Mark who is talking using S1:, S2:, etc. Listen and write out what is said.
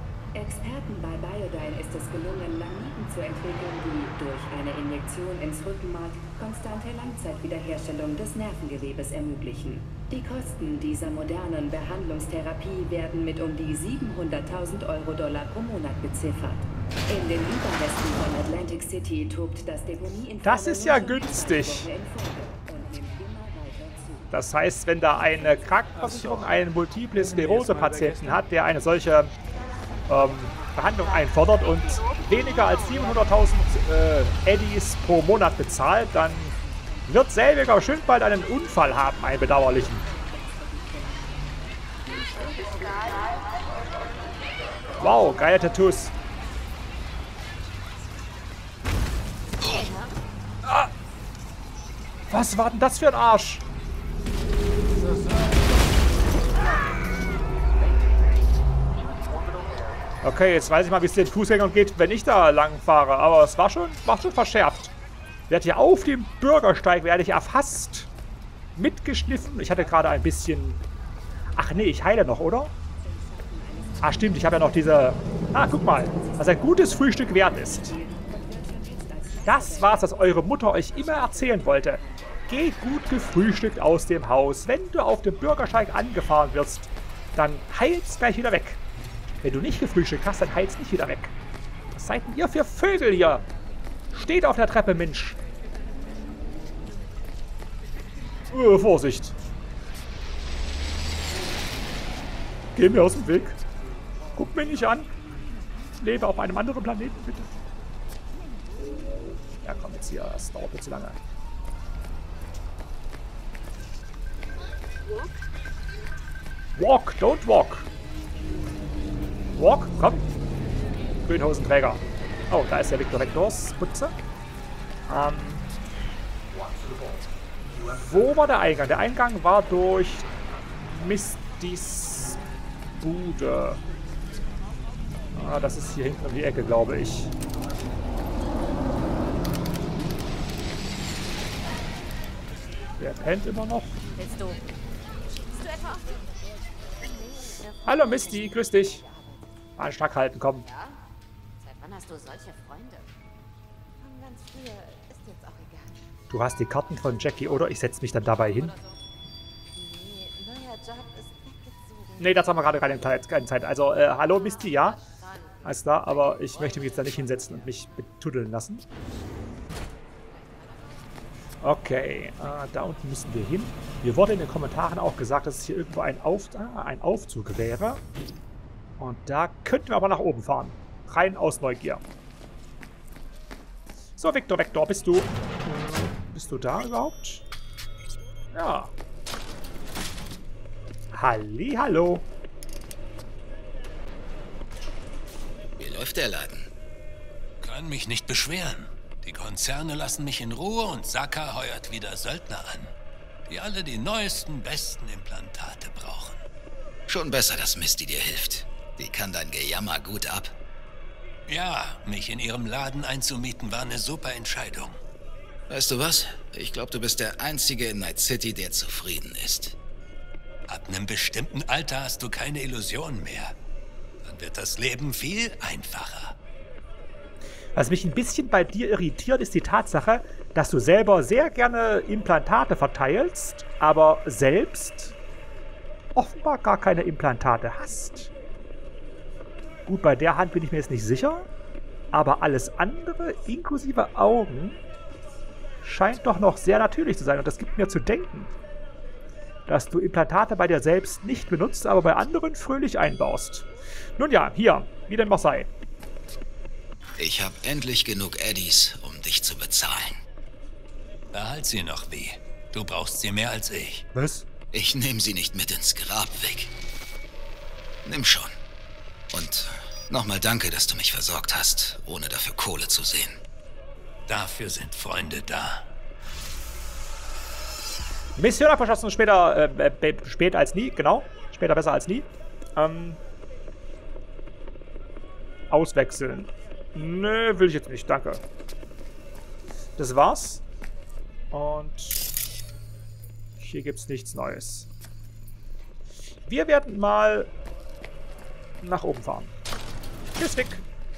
S1: Experten bei Biodyne ist es gelungen, Lamiden zu entwickeln, die durch eine Injektion ins Rückenmark konstante Langzeitwiederherstellung des Nervengewebes ermöglichen. Die Kosten dieser modernen Behandlungstherapie werden mit um die 700.000 Euro-Dollar pro Monat beziffert. In den Überresten von Atlantic City tobt das Deponie in
S2: Das ist ja günstig. Das heißt, wenn da eine Krankenversicherung einen Multiple Sklerose-Patienten hat, der eine solche ähm, Behandlung einfordert und weniger als 700.000 äh, Eddies pro Monat bezahlt, dann wird selbiger schön bald einen Unfall haben, einen bedauerlichen. Wow, geile Tattoos. Ah. Was war denn das für ein Arsch? Okay, jetzt weiß ich mal, wie es den Fußgängern geht, wenn ich da lang fahre. Aber es war schon, war schon verschärft. Werde hier auf dem Bürgersteig, werde ich erfasst. Mitgeschliffen. Ich hatte gerade ein bisschen... Ach nee, ich heile noch, oder? Ah, stimmt, ich habe ja noch diese... Ah, guck mal, was ein gutes Frühstück wert ist. Das war's, was eure Mutter euch immer erzählen wollte. Geh gut gefrühstückt aus dem Haus. Wenn du auf dem Bürgersteig angefahren wirst, dann heilt's gleich wieder weg. Wenn du nicht gefrühstückt hast, dann heilt's nicht wieder weg. Was seid ihr für Vögel hier? Steht auf der Treppe, Mensch. Äh, Vorsicht. Geh mir aus dem Weg. Guck mich nicht an. Ich lebe auf einem anderen Planeten, bitte. Ja, komm jetzt hier. Das dauert mir zu lange. Walk, don't walk. Walk, komm. Grünhosenträger. Oh, da ist der Victor Vectors Putze. Ähm, wo war der Eingang? Der Eingang war durch Mistys Bude. Ah, das ist hier hinten um die Ecke, glaube ich. Der pennt immer noch.
S3: Willst du? Schießt du etwa auf die?
S2: Hallo Misty, grüß dich. Mal stark halten, komm.
S3: Ja? Seit wann hast du solche Freunde? Von ganz früher ist jetzt auch egal.
S2: Du hast die Karten von Jackie, oder? Ich setze mich dann dabei hin.
S3: So. Nee, neuer Job ist weggezogen.
S2: Nee, das haben wir gerade keine Zeit. Keine Zeit. Also, äh, hallo Misty, ja? Alles klar, aber ich möchte mich jetzt da nicht hinsetzen und mich betuddeln lassen. Okay, äh, da unten müssen wir hin. Mir wurde in den Kommentaren auch gesagt, dass es hier irgendwo ein, Auf ah, ein Aufzug wäre. Und da könnten wir aber nach oben fahren. Rein aus Neugier. So, Victor, Vector, bist du... Äh, bist du da überhaupt? Ja. Halli, hallo.
S4: Wie läuft der Laden?
S5: Kann mich nicht beschweren. Die Konzerne lassen mich in Ruhe und Saka heuert wieder Söldner an, die alle die neuesten, besten Implantate brauchen.
S4: Schon besser, dass Misty dir hilft. Die kann dein Gejammer gut ab.
S5: Ja, mich in ihrem Laden einzumieten war eine super Entscheidung.
S4: Weißt du was? Ich glaube, du bist der Einzige in Night City, der zufrieden ist.
S5: Ab einem bestimmten Alter hast du keine Illusionen mehr. Dann wird das Leben viel einfacher.
S2: Was mich ein bisschen bei dir irritiert, ist die Tatsache, dass du selber sehr gerne Implantate verteilst, aber selbst offenbar gar keine Implantate hast. Gut, bei der Hand bin ich mir jetzt nicht sicher, aber alles andere, inklusive Augen, scheint doch noch sehr natürlich zu sein. Und das gibt mir zu denken, dass du Implantate bei dir selbst nicht benutzt, aber bei anderen fröhlich einbaust. Nun ja, hier, wie dem auch sei.
S4: Ich habe endlich genug Eddies, um dich zu bezahlen.
S5: Behalt sie noch wie. Du brauchst sie mehr als ich.
S2: Was?
S4: Ich nehme sie nicht mit ins Grab weg. Nimm schon. Und nochmal danke, dass du mich versorgt hast, ohne dafür Kohle zu sehen.
S5: Dafür sind Freunde da.
S2: Mission abgeschlossen, später, äh, äh, spät als nie, genau. Später besser als nie. Ähm, auswechseln. Nö, will ich jetzt nicht, danke. Das war's. Und hier gibt's nichts Neues. Wir werden mal nach oben fahren. Tschüss, Vic.